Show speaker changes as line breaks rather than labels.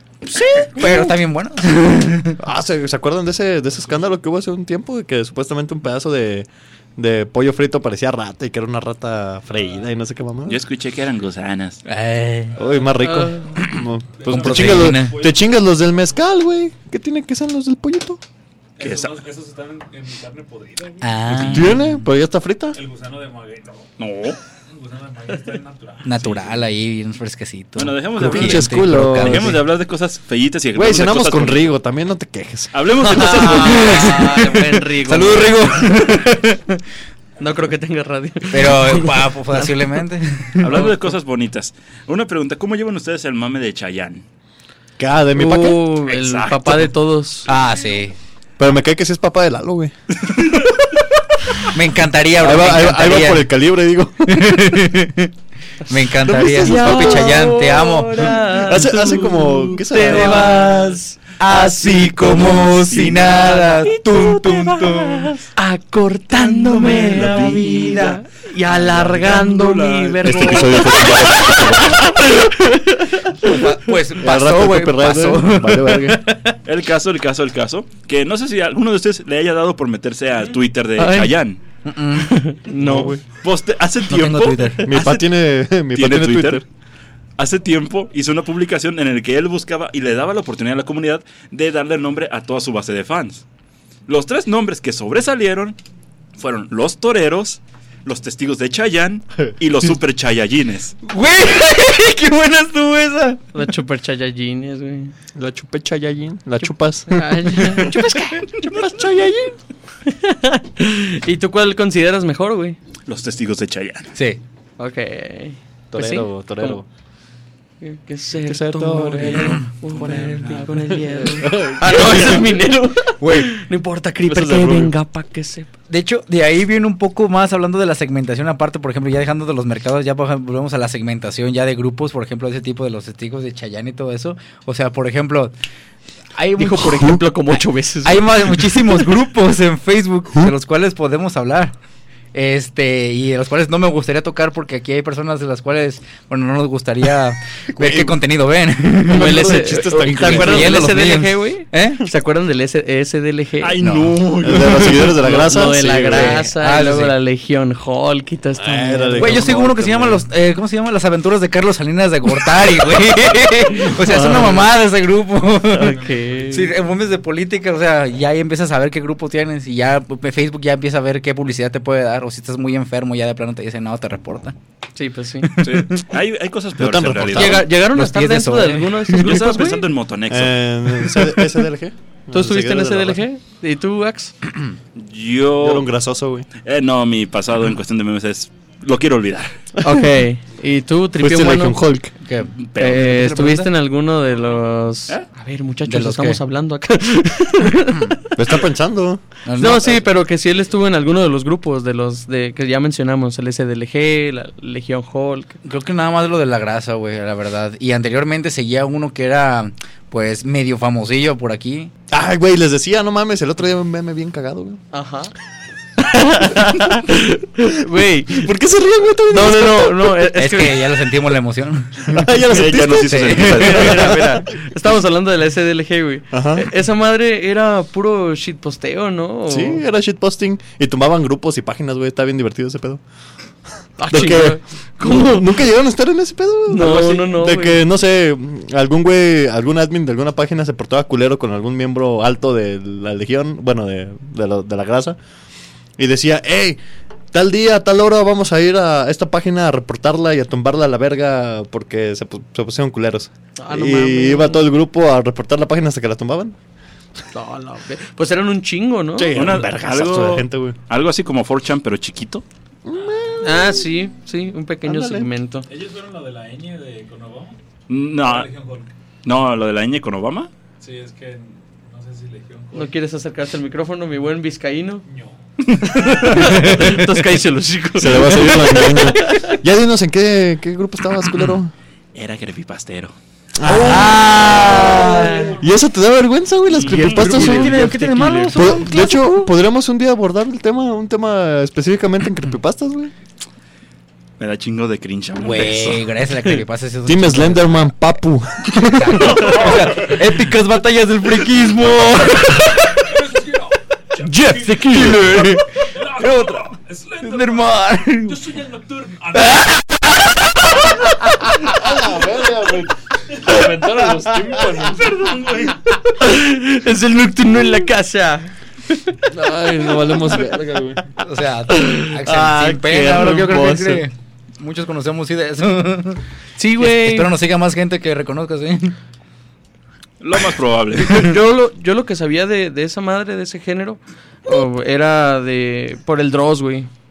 Pero está bien bueno.
Ah, ¿se, se acuerdan de ese, de ese escándalo que hubo hace un tiempo? De que supuestamente un pedazo de, de pollo frito parecía rata y que era una rata freída y no sé qué mamá.
Yo escuché que eran gusanas.
Eh,
Uy, más rico.
Ah.
No,
Con
pues te chingas,
proteína.
los, te chingas los del mezcal, güey. ¿Qué tiene que ser los del pollito?
¿Qué
Esos,
sa-
no- esos están en, en mi carne podrida, güey.
Ah,
¿Tiene? Pero ya está frita.
El gusano de maguey, no.
No.
El gusano de maguey está natural.
natural ahí, bien fresquecito.
Bueno, dejemos de
Crujiente,
hablar
Pinches culo.
crocante.
Dejemos de hablar de cosas feitas y
Güey,
hablemos de
cenamos
cosas
con
bonitas.
Rigo, también no te quejes.
Hablemos de cosas bonitas.
Ah, buen Rigo.
Saludos, Rigo.
No creo que tenga radio.
Pero, pa, pues, posiblemente.
Hablando de cosas bonitas. Una pregunta, ¿cómo llevan ustedes el mame de Chayanne?
Ah, de mi paca.
Uh, el
Exacto.
papá de todos.
Ah, sí.
Pero me cae que sí es papá de Lalo, güey.
Me encantaría, bro.
Ahí va,
me
ahí va- ahí va
encantaría.
por el calibre, digo.
Me encantaría.
¿No viste
Papi Chayán, te amo. Ah.
Hace, hace como. ¿Qué
Te
será?
vas
Así como si nada. Tum, tum, tum.
acortándome la vida y alargando mi
Este
vergüenza.
episodio fue
Pues
Al rato ¿eh?
pasó, güey.
copyright,
Pasó.
güey. Vale, verga.
El caso, el caso, el caso. Que no sé si a alguno de ustedes le haya dado por meterse al Twitter de
Ay.
Chayanne.
No, güey.
Poste- hace
No tengo
tiempo.
Twitter.
Mi
hace-
papá tiene, mi pa
¿Tiene
tiene
Twitter?
Twitter.
Hace tiempo hizo una publicación en la que él buscaba y le daba la oportunidad a la comunidad de darle el nombre a toda su base de fans. Los tres nombres que sobresalieron fueron los toreros, los testigos de Chayán y los super chayallines.
¡Güey! ¡Qué buena estuvo esa!
La Super Chayallines, güey.
La chupé Chayallín. La chupas.
Ay, ya.
chupas Chayallín.
¿Y tú cuál consideras mejor, güey?
Los testigos de Chayán.
Sí.
Ok. Pues sí.
Torero, torero.
¿Qué- ¿Qué ser,
ser torero,
Un verde con el hierro. ah, no, ese es minero.
Güey.
No importa, Creeper,
Ese es de
que
Rubio.
venga pa' que sepa.
De hecho, de ahí viene un poco más hablando de la segmentación aparte, por ejemplo, ya dejando de los mercados, ya por ejemplo, volvemos a la segmentación ya de grupos, por ejemplo, ese tipo de los testigos de Chayanne y todo eso. O sea, por ejemplo, hay
Dijo,
much-
por ejemplo, como ocho veces.
hay más- muchísimos grupos en Facebook de los cuales podemos hablar. Este, y de los cuales no me gustaría tocar porque aquí hay personas de las cuales, bueno, no nos gustaría ver qué contenido ven.
Como el S-
chistes
¿Te
tan
acuerdas del
incluyendo los
SDLG,
memes.
güey?
¿Eh?
¿Se acuerdan del S- SDLG?
Ay,
No.
no.
El de los seguidores de la
Lo-
grasa.
Lo de
sí,
la
güey.
grasa,
Ah,
y luego
sí.
la Legión Hulk y todo esto.
Ah, era de-
Güey, yo sigo uno que se llama los, eh, ¿cómo se llama? Las aventuras de Carlos Salinas de Gortari, güey. O sea, es una mamada ese grupo.
Ok.
Sí, eh. en memes de política, o sea, ya ahí empiezas a ver qué grupo tienes y ya pues, Facebook ya empieza a ver qué publicidad te puede dar o si estás muy enfermo ya de plano te dicen, no, te reportan.
Sí, pues sí.
Sí. Hay, hay cosas peores
tan
en
reportado.
realidad.
Llega- ¿Llegaron a
Los
estar
pies de
dentro
sol.
de alguno de esos
Yo estaba
grupos, güey?
pensando en Motonexo.
Eh, ¿S- ¿SDLG?
¿Tú
Los
estuviste en
seguidores de la grasa.
SDLG? ¿Y tú, Ax?
Yo era
Yo.
un grasoso, güey.
Eh, no, mi pasado en cuestión de memes es. Lo quiero olvidar.
Ok. ¿Y tú, Tripión
Fuiste
Bueno?
Legion Hulk.
Que-
Pero-
Eh,
¿Otra
¿Estuviste
pregunta?
en alguno de los...?
¿Eh?
A ver, muchachos,
¿De los
estamos
qué?
hablando acá.
Lo está pensando.
no, eh,
no, sí, pero que sí él estuvo en alguno de los grupos de los de que ya mencionamos, el SDLG, la Legión Hulk.
Creo que nada más lo de la grasa, güey, la verdad. Y anteriormente seguía uno que era, pues, medio famosillo por aquí.
Ay, güey, les decía, no mames, el otro día un meme bien cagado, güey.
Ajá. Güey.
¿Por qué se ríen, güey? Todavía
No,
les-
no, no, no, es,
Es,
es que...
que ya lo sentimos la emoción.
Ah, ya lo
Eh,
sentiste.
ya nos hizo
Sí.
sentir.
Mira, mira, mira. Estamos hablando de la SDLG, güey.
Ajá.
E- Esa madre era puro shitposteo, ¿no? O-
Sí, era shitposting. Y tomaban grupos y páginas, güey. Está bien divertido ese pedo.
Ah,
¿De
chinga.
qué? ¿Cómo? ¿Nunca llegaron a estar en ese pedo?
No,
Algo así.
no, no,
De
güey.
que, no sé, algún güey, algún admin de alguna página se portaba culero con algún miembro alto de la legión, bueno, de, de la- de la grasa. Y decía, hey, tal día, tal hora vamos a ir a esta página a reportarla y a tumbarla a la verga porque se, pu- se pusieron culeros.
Ah, no
y
mames.
iba todo el grupo a reportar la página hasta que la tumbaban.
No, la ve- Pues eran un chingo, ¿no?
Sí.
Una-
un vergazazo
algo,
de gente, güey.
algo así como 4chan, pero chiquito.
Ah, sí, sí, un pequeño
Ándale.
segmento.
Ellos fueron lo de la ñ de con Obama.
Mm, No,
La Legión Hulk.
no, lo de la ñ con Obama.
Sí, es que no sé si Legión Hulk.
¿No quieres acercarte al micrófono, mi buen vizcaíno?
No.
Entonces cállese los chicos.
Se le va a salir la ñoña. Ya dinos en qué, qué grupo estabas, culero.
Era creepypastero.
Ah.
Y eso te da vergüenza, güey, las
Y el
creepypastas
grupo
son-
de
tiene- qué tiene de malo?
Jeff the
Po-
Son
de hecho, podríamos un día abordar el tema, un tema específicamente en creepypastas, güey.
Me da chingo de cringe. hablar de
Güey,
eso.
gracias a la que le pasa eso.
Team Slenderman, papu.
O sea, épicas batallas del friquismo.
Jeff the Killer.
¿Qué otra? Slenderman. Yo soy el nocturno. Ah, no.
es el nocturno en la casa.
Ay, no valemos verga, güey.
O sea, Axel,
Ah,
sin
qué
pena, bro, yo creo que
hermoso.
cree. Muchos conocemos sí de eso.
Sí,
Y
güey.
Espero nos siga más gente que reconozca, sí.
Lo más probable.
yo, lo, yo lo que sabía de, de esa madre, de ese género, oh, era de por el Dross, güey.